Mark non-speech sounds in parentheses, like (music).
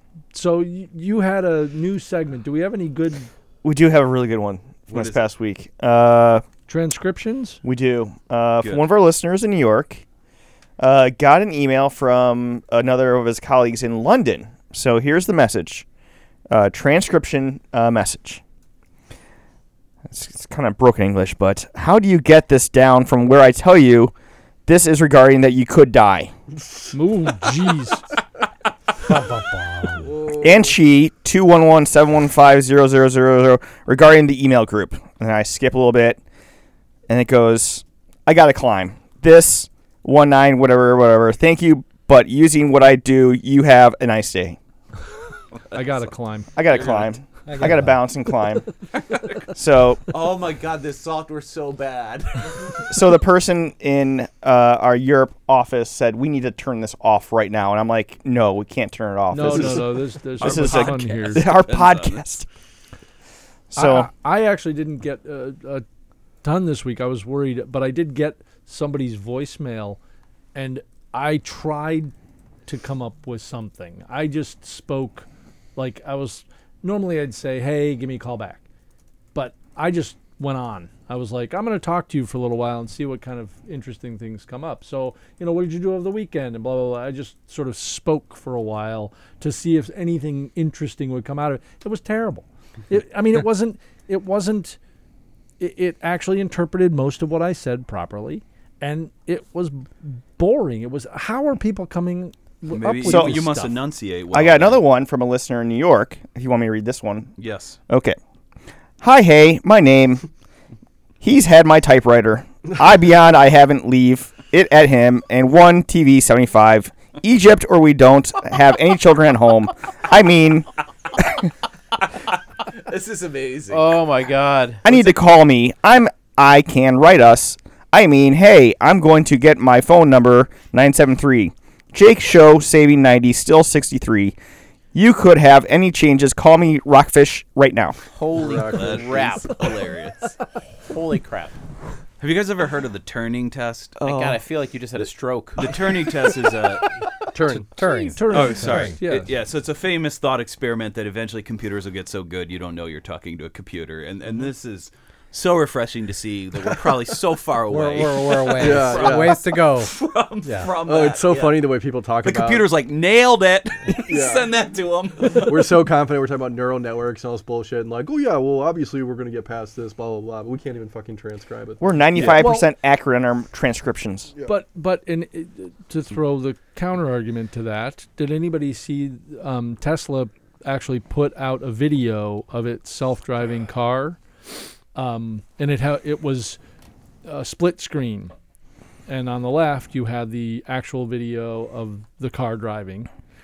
so y- you had a new segment. Do we have any good We do have a really good one from What this is it? past week. Uh, transcriptions? we do. Uh, from Good. one of our listeners in New York uh, got an email from another of his colleagues in London. So here's the message uh, transcription uh, message. It's, it's kind of broken English, but how do you get this down from where I tell you this is regarding that you could die? Ooh, jeez. go. and she 211-715-0000 regarding the email group and i skip a little bit and it goes i gotta climb this one nine whatever whatever thank you but using what i do you have a nice day I got to climb. i gotta climb I got to bounce and (laughs) climb. so Oh my god, this software's so bad. so the person in uh, our Europe office said we need to turn this off right now, and I'm like, no, we can't turn it off. No, this no, is no. There's, there's this no is a- fun here. (laughs) our Depends on it. podcast. So I, I actually didn't get uh, a ton this week. I was worried, but I did get somebody's voicemail, and I tried to come up with something. I just spoke like I was. Normally, I'd say, "Hey, give me a call back," but I just went on. I was like, "I'm going to talk to you for a little while and see what kind of interesting things come up." So, you know, what did you do over the weekend? And blah blah blah. I just sort of spoke for a while to see if anything interesting would come out of it. It was terrible. It, I mean, it wasn't. It wasn't. It, it actually interpreted most of what I said properly, and it was boring. It was how are people coming w- up Maybe with So- this you must stuff? enunciate. Well I got another one from a listener in New York. If you want me to read this one, Yes. okay. Hi, hey, my name. He's had my typewriter. I beyond I haven't leave it at him and one TV seventy five. Egypt or we don't have any children at home. I mean, This is amazing. Oh my god. I need to call me. I'm I can write us. I mean, hey, I'm going to get my phone number 973. Jake Show saving 90 still 63. You could have any changes. Call me Rockfish right now. Holy That is crap. (laughs) hilarious. Holy crap. Have you guys ever heard of the Turning Test? Oh. Oh. My god, I feel like you just had a stroke. The Turning Test is a Turn. Turn. Turn Oh, it. sorry. Yeah. It- yeah, so it's a famous thought experiment that eventually computers will get so good you don't know you're talking to a computer. And and this is so refreshing to see that we're probably so far We're, away we're, we're a ways. Yeah, yeah. Ways to (laughs) go. from, Yeah. from Oh, that, it's so yeah. funny the way people talk The about. computer's like, nailed it. (laughs) Yeah. Send that to them. we're so confident we're talking about neural networks and all this bullshit, and like, oh yeah, well obviously we're gonna get past this, blah blah blah. But we can't even fucking transcribe it. We're 95% accurate in our transcriptions. But but in it- to throw the counter argument to that, did anybody see um, Tesla actually put out a video of its self-driving car, um, and it ha- it was a split screen, and on the left you had the actual video of the car driving,